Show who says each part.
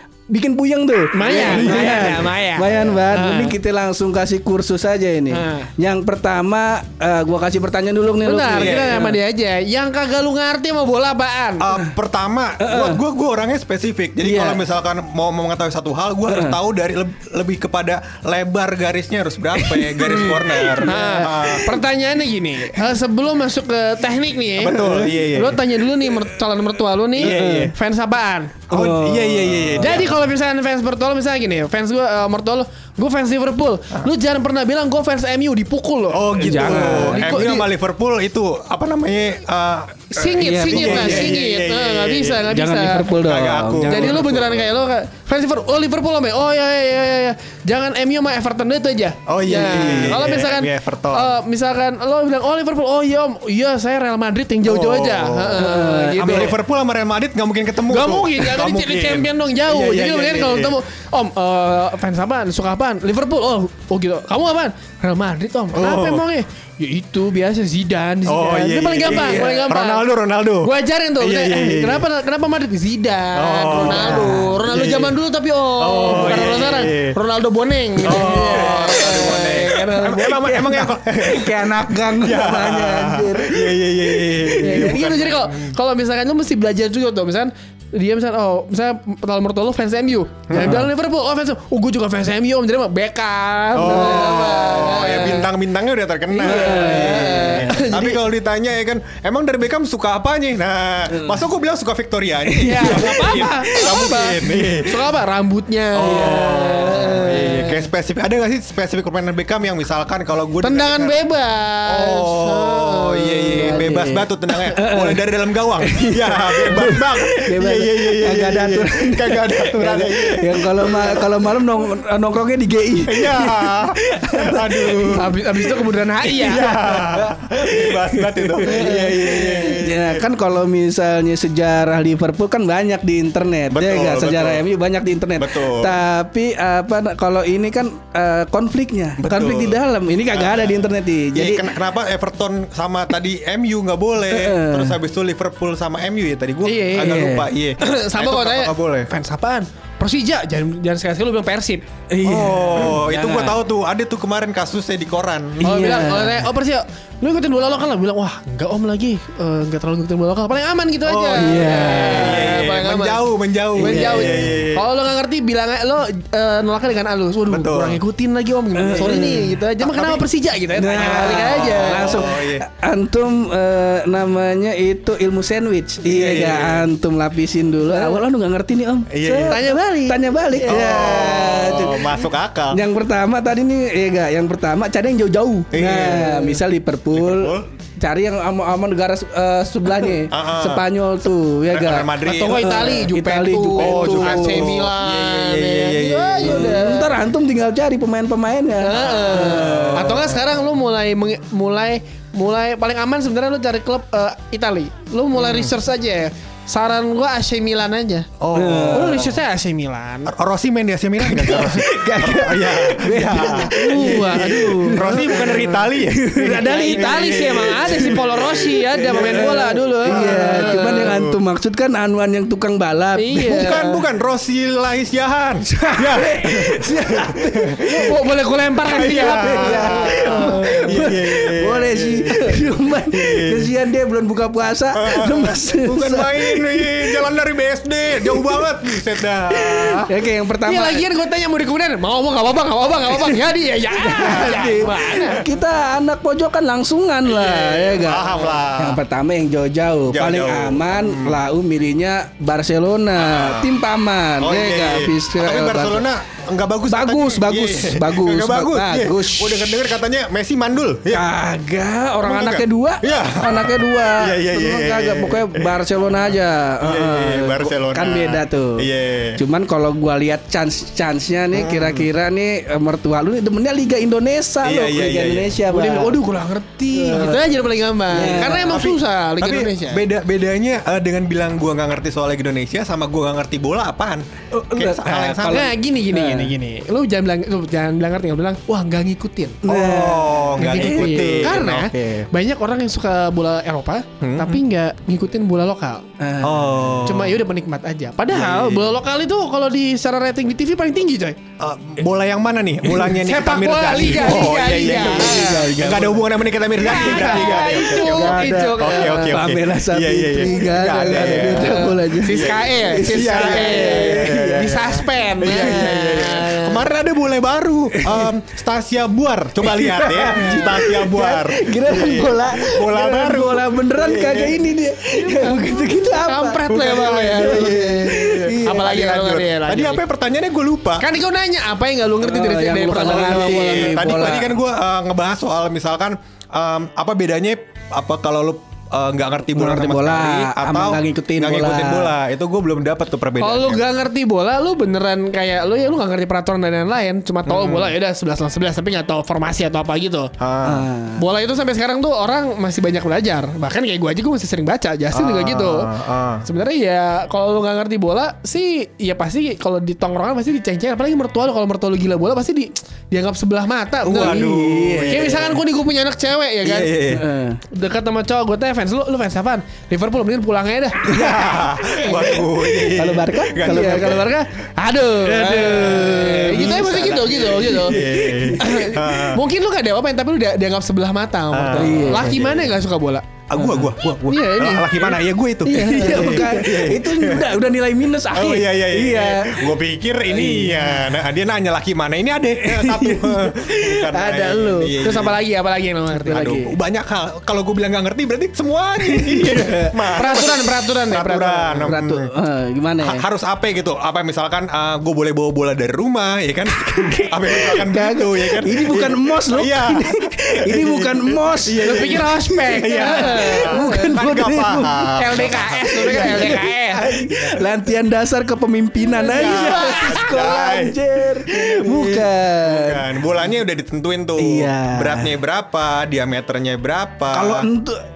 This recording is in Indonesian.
Speaker 1: bikin puyeng tuh.
Speaker 2: Lumayan, lumayan ya, lumayan.
Speaker 1: Lumayan banget.
Speaker 2: Ha.
Speaker 1: Ini kita langsung kasih kursus aja ini.
Speaker 2: Ha.
Speaker 1: Yang pertama eh, gua kasih pertanyaan dulu nih. Lu.
Speaker 2: Bentar,
Speaker 1: Iya.
Speaker 2: kita sama dia aja. Yang kagak lu ngerti sama bola apaan?
Speaker 3: Uh, pertama, gua, gua gua orangnya spesifik. Jadi
Speaker 1: Iya.
Speaker 3: kalau misalkan mau mau mengetahui satu hal, gua harus tahu dari leb- lebih kepada lebar garisnya harus berapa ya, garis corner.
Speaker 2: Nah,
Speaker 3: Ah.
Speaker 2: pertanyaannya gini, eh, sebelum masuk ke teknik nih,
Speaker 3: Betul, iya, iya.
Speaker 2: Lo tanya dulu nih calon mertua lu nih,
Speaker 3: iya.
Speaker 2: fans apaan?
Speaker 3: Oh, iya iya iya. iya.
Speaker 2: Jadi kalau misalnya fans lu misalnya gini, fans gue uh, gue fans Liverpool, lu jangan pernah bilang gue fans MU dipukul lo.
Speaker 3: Oh gitu.
Speaker 2: Jangan. Di-
Speaker 3: MU
Speaker 2: di-
Speaker 3: sama Liverpool itu apa namanya? uh,
Speaker 2: Singit,
Speaker 1: Iya,
Speaker 2: singit
Speaker 1: iya,
Speaker 2: lah,
Speaker 3: iya,
Speaker 2: singit.
Speaker 3: iya, iya,
Speaker 2: Eh,
Speaker 3: iya,
Speaker 2: nggak bisa,
Speaker 3: iya.
Speaker 2: nggak
Speaker 1: Jangan
Speaker 2: bisa.
Speaker 1: Liverpool dong.
Speaker 3: Aku.
Speaker 1: Jangan
Speaker 2: Jadi lu beneran kayak lo kayak fans Liverpool, oh Liverpool ya? Oh ya ya ya ya. Jangan MU sama Everton itu aja.
Speaker 3: Oh, iya,
Speaker 2: Ya.
Speaker 3: iya, iya,
Speaker 2: Kalau
Speaker 3: iya,
Speaker 2: misalkan
Speaker 3: iya, Everton.
Speaker 2: eh, misalkan lo bilang oh Liverpool, oh iya om, iya saya Real Madrid yang jauh-jauh
Speaker 3: Oh.
Speaker 2: aja. Heeh, gitu.
Speaker 3: Sama Liverpool sama Real Madrid nggak mungkin ketemu.
Speaker 2: Gak
Speaker 3: tuh.
Speaker 2: mungkin, gak
Speaker 3: Nggak
Speaker 2: ada di
Speaker 3: mungkin.
Speaker 2: champion dong jauh.
Speaker 3: Iya, iya,
Speaker 2: Jadi
Speaker 3: iya,
Speaker 2: mungkin
Speaker 3: iya,
Speaker 2: kalau
Speaker 3: iya.
Speaker 2: ketemu, Om eh, fans apaan? Suka apaan? Liverpool. Oh, oh gitu. Kamu apaan? Real Madrid Om. Kenapa
Speaker 3: Oh.
Speaker 2: emangnya? Ya itu biasa Zidane. Zidane.
Speaker 3: Oh, iya,
Speaker 2: itu paling
Speaker 3: iya,
Speaker 2: gampang,
Speaker 3: iya.
Speaker 2: paling gampang.
Speaker 3: Ronaldo, Ronaldo.
Speaker 2: Gue ajarin tuh.
Speaker 3: Iya, iya,
Speaker 2: eh,
Speaker 3: iya.
Speaker 2: Kenapa kenapa Madrid Zidane,
Speaker 3: Oh.
Speaker 2: Ronaldo. Ronaldo
Speaker 3: Iya, iya.
Speaker 2: zaman dulu tapi oh,
Speaker 3: Oh,
Speaker 2: bukan
Speaker 3: iya,
Speaker 2: Ronaldo sekarang.
Speaker 3: iya.
Speaker 2: Ronaldo Boneng.
Speaker 3: Oh, Ronaldo Boneng. Emang emang
Speaker 1: kayak anak gang
Speaker 3: Ya.
Speaker 1: namanya anjir.
Speaker 3: Iya iya iya iya.
Speaker 2: Ya, ya, gitu jadi kalau kalau misalkan lu mesti belajar juga tuh misalkan dia misalkan oh misalnya kalau mertua lu fans MU jangan bilang Liverpool oh fans oh gue juga fans MU om jadi mah Beckham
Speaker 3: Oh, ya bintang-bintangnya udah terkenal. Iya. Tapi kalau ditanya ya kan, emang dari Beckham suka apa nih? Nah, masa gue bilang suka Victoria
Speaker 2: ya
Speaker 3: Gak
Speaker 2: Nggak apa-apa.
Speaker 3: mungkin. Iya.
Speaker 2: suka apa rambutnya
Speaker 3: Oh, iya, Kayak spesifik ada gak sih spesifik permainan Beckham yang misalkan kalau gue
Speaker 2: Tendangan bebas.
Speaker 3: Oh iya iya bebas
Speaker 1: Oke.
Speaker 3: batu tendangannya mulai dari dalam gawang. Iya bebas bang.
Speaker 1: Bebas.
Speaker 3: Iya iya iya iya.
Speaker 1: Kagak ada
Speaker 3: iya, iya.
Speaker 1: aturan.
Speaker 3: Kagak ada aturan.
Speaker 1: yang kalau ma- kalau malam nong nongkrongnya di GI.
Speaker 3: Iya. Aduh.
Speaker 2: Abis, abis itu kemudian HI ya.
Speaker 3: Iya. Bebas banget itu. Iya iya iya.
Speaker 1: Ya kan kalau misalnya sejarah Liverpool kan banyak di internet
Speaker 3: Betul,
Speaker 1: ya nggak? sejarah
Speaker 3: betul.
Speaker 1: MU banyak di internet.
Speaker 3: Betul.
Speaker 1: Tapi apa kalau ini kan eh, konfliknya,
Speaker 3: Betul.
Speaker 1: konflik di dalam. Ini kagak ada di internet nih.
Speaker 3: Jadi ken- kenapa Everton sama tadi MU nggak boleh,
Speaker 1: Heeh.
Speaker 3: terus habis itu Liverpool sama MU ya tadi gue
Speaker 2: Iya, iya,
Speaker 3: agak
Speaker 1: iya.
Speaker 3: lupa. Iya.
Speaker 2: Sama
Speaker 3: Nah,
Speaker 2: kok tanya.
Speaker 3: nggak boleh.
Speaker 2: Fans apaan? Persija. Jangan jangan sekali-sekali lu bilang Persib.
Speaker 1: iya.
Speaker 3: Oh, itu
Speaker 1: Jangan.
Speaker 3: tahu tuh. Ada tuh kemarin kasusnya di koran.
Speaker 2: Oh
Speaker 1: Iya.
Speaker 2: bilang, oh, tanya, oh Persija, lu ikutin bola lokal lah. Bilang, wah enggak om lagi, Eh, enggak terlalu ikutin bola lokal. Paling aman gitu aja.
Speaker 3: Oh,
Speaker 1: iya.
Speaker 2: Eh, paling aman.
Speaker 3: menjauh, menjauh.
Speaker 2: Menjauh.
Speaker 3: Iya, iya, iya.
Speaker 2: Kalau lo nggak ngerti, bilang aja, lo eh, nolaknya dengan halus. Waduh,
Speaker 3: Betul.
Speaker 2: kurang ngikutin lagi om. Gimana? Sorry nih, gitu aja. Emang kenapa Persija gitu ya? Tanya balik aja.
Speaker 1: langsung
Speaker 3: Oh, iya.
Speaker 1: antum eh, namanya itu ilmu sandwich. Iya,
Speaker 3: Iya, iya,
Speaker 1: ya, antum lapisin dulu. Awal lu nggak ngerti nih om.
Speaker 3: Iya,
Speaker 1: Set,
Speaker 3: iya.
Speaker 2: Tanya balik.
Speaker 1: Tanya balik. Ya.
Speaker 3: Oh, masuk akal.
Speaker 1: Yang pertama tadi nih ya gak, yang pertama cari yang jauh-jauh.
Speaker 3: Iya.
Speaker 1: Nah, misal Liverpool,
Speaker 3: Liverpool.
Speaker 1: cari yang sama, sama negara eh, sebelahnya,
Speaker 3: Ah, ah.
Speaker 1: Spanyol tuh, ya gak.
Speaker 3: Madrid.
Speaker 2: Atau nggak Itali, Juventus,
Speaker 1: Itali, Juventus.
Speaker 2: oh, AC Milan.
Speaker 3: Iya, iya, iya, iya,
Speaker 2: Ya, ya udah.
Speaker 1: Ntar antum tinggal cari pemain-pemainnya.
Speaker 2: Heeh. Atau nggak sekarang lu mulai mulai mulai paling aman sebenarnya lu cari klub eh, Itali. Lu mulai research aja. Saran gua AC Milan aja.
Speaker 3: Oh.
Speaker 2: Lu researchnya AC Milan.
Speaker 3: Rossi main di AC Milan nggak? Rossi? Oh, Iya. Iya.
Speaker 2: Wah, aduh.
Speaker 3: Rossi bukan dari Itali ya?
Speaker 2: Dari Itali sih emang ada si Polo Rossi ada pemain bola dulu.
Speaker 1: Iya, cuman yang antum maksud kan Anwan yang tukang balap.
Speaker 2: Iya.
Speaker 3: Bukan, bukan Rossi Lahisyahan. ya.
Speaker 2: Bo- boleh gue lempar kan sih
Speaker 3: Iya.
Speaker 2: ya.
Speaker 3: Iya, iya, iya.
Speaker 1: Boleh sih. Cuman kesian dia belum buka puasa, lemes.
Speaker 3: Bukan main nih, jalan dari BSD, jauh banget. Buset dah.
Speaker 1: Ya kayak yang pertama.
Speaker 2: Iya lagian gue tanya mau di kemudian mau mau nggak apa-apa nggak apa-apa nggak apa-apa jadi ya ya. ya,
Speaker 1: Jadi,
Speaker 2: Mana?
Speaker 1: kita anak pojokan langsungan lah ya gak?
Speaker 3: paham lah.
Speaker 1: Yang pertama yang jauh-jauh, paling aman lau milihnya Barcelona, tim paman
Speaker 3: Oh
Speaker 1: ya
Speaker 3: iya,
Speaker 1: gak?
Speaker 3: iya.
Speaker 1: Fiscal
Speaker 3: Tapi Barcelona enggak bagus
Speaker 1: Bagus,
Speaker 3: katanya.
Speaker 1: bagus,
Speaker 3: Iya.
Speaker 1: bagus,
Speaker 3: Enggak bagus.
Speaker 1: ba-
Speaker 3: Iya.
Speaker 1: bagus.
Speaker 3: Gua denger-denger katanya Messi mandul. Iya.
Speaker 1: Kagak, orang
Speaker 3: Emang
Speaker 1: anaknya
Speaker 3: kagak?
Speaker 1: dua,
Speaker 3: Iya.
Speaker 1: anaknya dua,
Speaker 3: Iya, iya, iya, iya,
Speaker 1: kagak,
Speaker 3: iya.
Speaker 1: pokoknya Barcelona aja,
Speaker 3: Iya, iya,
Speaker 1: Heeh.
Speaker 3: Barcelona.
Speaker 1: kan beda tuh.
Speaker 3: Iya.
Speaker 1: Cuman kalau gua lihat chance chance-nya nih, kira-kira nih eh, mertua lu nih demennya Liga Indonesia
Speaker 3: Iya,
Speaker 1: loh,
Speaker 3: iya,
Speaker 1: Liga
Speaker 3: iya, iya.
Speaker 1: Indonesia,
Speaker 2: Udah,
Speaker 1: Bang.
Speaker 2: waduh gue ngerti. Gitu aja udah paling gampang.
Speaker 1: Iya.
Speaker 2: Karena emang
Speaker 3: Tapi-
Speaker 2: susah Liga
Speaker 3: tapi
Speaker 2: Indonesia.
Speaker 3: beda bedanya eh, dengan bilang gua nggak ngerti soal Liga Indonesia sama gua nggak ngerti bola apaan? Kayak
Speaker 1: enggak.
Speaker 3: hal yang sama.
Speaker 2: Nah gini gini
Speaker 1: Nah.
Speaker 2: Gini gini. Lu jangan bilang lu jangan bilang ngerti, bilang wah nggak ngikutin.
Speaker 3: Oh, nggak ngikutin.
Speaker 2: Karena
Speaker 3: Oke.
Speaker 2: banyak orang yang suka bola Eropa
Speaker 3: Hmm.
Speaker 2: tapi nggak ngikutin bola lokal.
Speaker 1: Eh,
Speaker 3: Oh.
Speaker 2: Cuma ya udah penikmat aja. Padahal
Speaker 3: Iya, iya.
Speaker 2: bola lokal itu kalau di secara rating di TV paling tinggi coy.
Speaker 3: Eh, bola yang mana nih? Bolanya nih
Speaker 2: Sepak bola, Liga,
Speaker 3: Oh,
Speaker 2: Liga,
Speaker 3: iya, iya,
Speaker 2: Liga.
Speaker 3: iya. Nggak ada hubungan sama Nikita Mirzani. Liga, Liga. Oke,
Speaker 2: itu,
Speaker 3: oke, oke.
Speaker 2: itu.
Speaker 3: Oke, oke, oke.
Speaker 1: Pamela
Speaker 3: Iya, iya, iya.
Speaker 1: Sapitri, nggak ada,
Speaker 3: ya.
Speaker 1: bolanya.
Speaker 2: Siskae,
Speaker 3: Iya, iya,
Speaker 2: Siskae.
Speaker 3: iya, iya, iya.
Speaker 2: Di suspend.
Speaker 3: Iya, iya, iya, iya. Bola baru, um, Stasia Buar. Coba lihat ya, Stasia Buar.
Speaker 1: Kira bola
Speaker 3: Bola
Speaker 1: kira
Speaker 3: baru.
Speaker 1: bola beneran
Speaker 3: Iya,
Speaker 1: kagak
Speaker 3: iya.
Speaker 1: ini dia. Kayak begitu-gitu apa?
Speaker 2: Kampret lo ya bang ya.
Speaker 1: Iya.
Speaker 2: Apalagi kalau
Speaker 3: lanjut.
Speaker 2: ngerti ya.
Speaker 3: Tadi apa ya pertanyaannya gue lupa.
Speaker 2: Kan gue nanya apa yang gak lu ngerti dari
Speaker 1: yang
Speaker 2: dari
Speaker 1: kagak
Speaker 2: pertanyaan.
Speaker 3: Iya, tadi
Speaker 1: bola.
Speaker 3: tadi kan gue ngebahas soal misalkan um, apa bedanya apa kalau lu uh, nggak ngerti bola
Speaker 1: ngerti
Speaker 3: sama
Speaker 1: bola,
Speaker 3: atau
Speaker 1: nggak ngikutin
Speaker 3: nggak
Speaker 1: bola.
Speaker 3: ngikutin bola itu gue belum dapat tuh perbedaannya.
Speaker 2: Kalau lu gak ngerti bola, lu beneran kayak lu ya lu gak ngerti peraturan dan lain-lain, cuma tahu bola ya udah 11 lawan 11 tapi gak tahu formasi atau apa gitu.
Speaker 3: Ah.
Speaker 1: Ah.
Speaker 2: Bola itu sampai sekarang tuh orang masih banyak belajar. Bahkan kayak gue aja gue masih sering baca. Justin juga
Speaker 3: Ah,
Speaker 2: gitu.
Speaker 3: ah.
Speaker 2: Sebenarnya ya kalau lu nggak ngerti bola sih ya pasti kalau di tongkrongan pasti diceng-ceng apalagi mertua lu kalau mertua lu gila bola pasti di dianggap sebelah mata.
Speaker 3: Waduh.
Speaker 2: Kayak misalkan gue nih gue punya anak cewek ya kan.
Speaker 3: Iya, iya, iya.
Speaker 1: Eh.
Speaker 2: Dekat sama cowok gue tanya fans lu lu fans apaan? Liverpool mending pulang aja dah.
Speaker 3: Ya, waduh. iya.
Speaker 1: Kalau Barca?
Speaker 2: Kalau
Speaker 3: juga.
Speaker 2: kalau Barca, aduh, aduh, gitu aja masih gitu, gitu, gitu.
Speaker 3: Iya, iya, iya.
Speaker 2: Mungkin lu gak ada apa tapi lu dia- dianggap sebelah mata.
Speaker 3: Ah, iya,
Speaker 2: Laki mana yang gak suka bola?
Speaker 3: Ah, gua, gua, gua, gua.
Speaker 2: Iya, ini.
Speaker 3: Laki mana? Ya gue itu.
Speaker 1: Iya bukan. Itu udah udah nilai minus akhir.
Speaker 3: Oh iya iya iya.
Speaker 1: Iya.
Speaker 3: Gue pikir ini ya. Nah, dia nanya laki mana? Ini ada satu.
Speaker 1: Ada lu.
Speaker 3: iya,
Speaker 2: Terus
Speaker 3: iya.
Speaker 2: apa lagi? Apa lagi yang lo ngerti
Speaker 1: Aduh.
Speaker 2: lagi?
Speaker 3: Banyak hal. Kalau gue bilang nggak ngerti berarti. Iya. Masa-
Speaker 2: Peraturan, peraturan ya,
Speaker 3: Peraturan.
Speaker 1: Ratu,
Speaker 3: Hmm.
Speaker 1: eh, gimana ya?
Speaker 3: Ha- harus apa gitu? Apa misalkan gue boleh bawa bola dari rumah, ya kan? apa misalkan gitu, ya kan?
Speaker 1: Ini bukan mos loh.
Speaker 3: Iya.
Speaker 1: Ini bukan mos.
Speaker 2: Lo pikir ospek?
Speaker 3: Iya.
Speaker 1: Bukan
Speaker 3: kan
Speaker 1: dirimu.
Speaker 3: paham.
Speaker 2: LDKS, lo pikir LDKS.
Speaker 1: Latihan dasar kepemimpinan aja. Sekolah
Speaker 3: Guys.
Speaker 1: anjir. Bukan.
Speaker 3: Kan bolanya udah ditentuin tuh.
Speaker 1: Iya.
Speaker 3: Beratnya berapa, diameternya berapa.
Speaker 1: Kalau untuk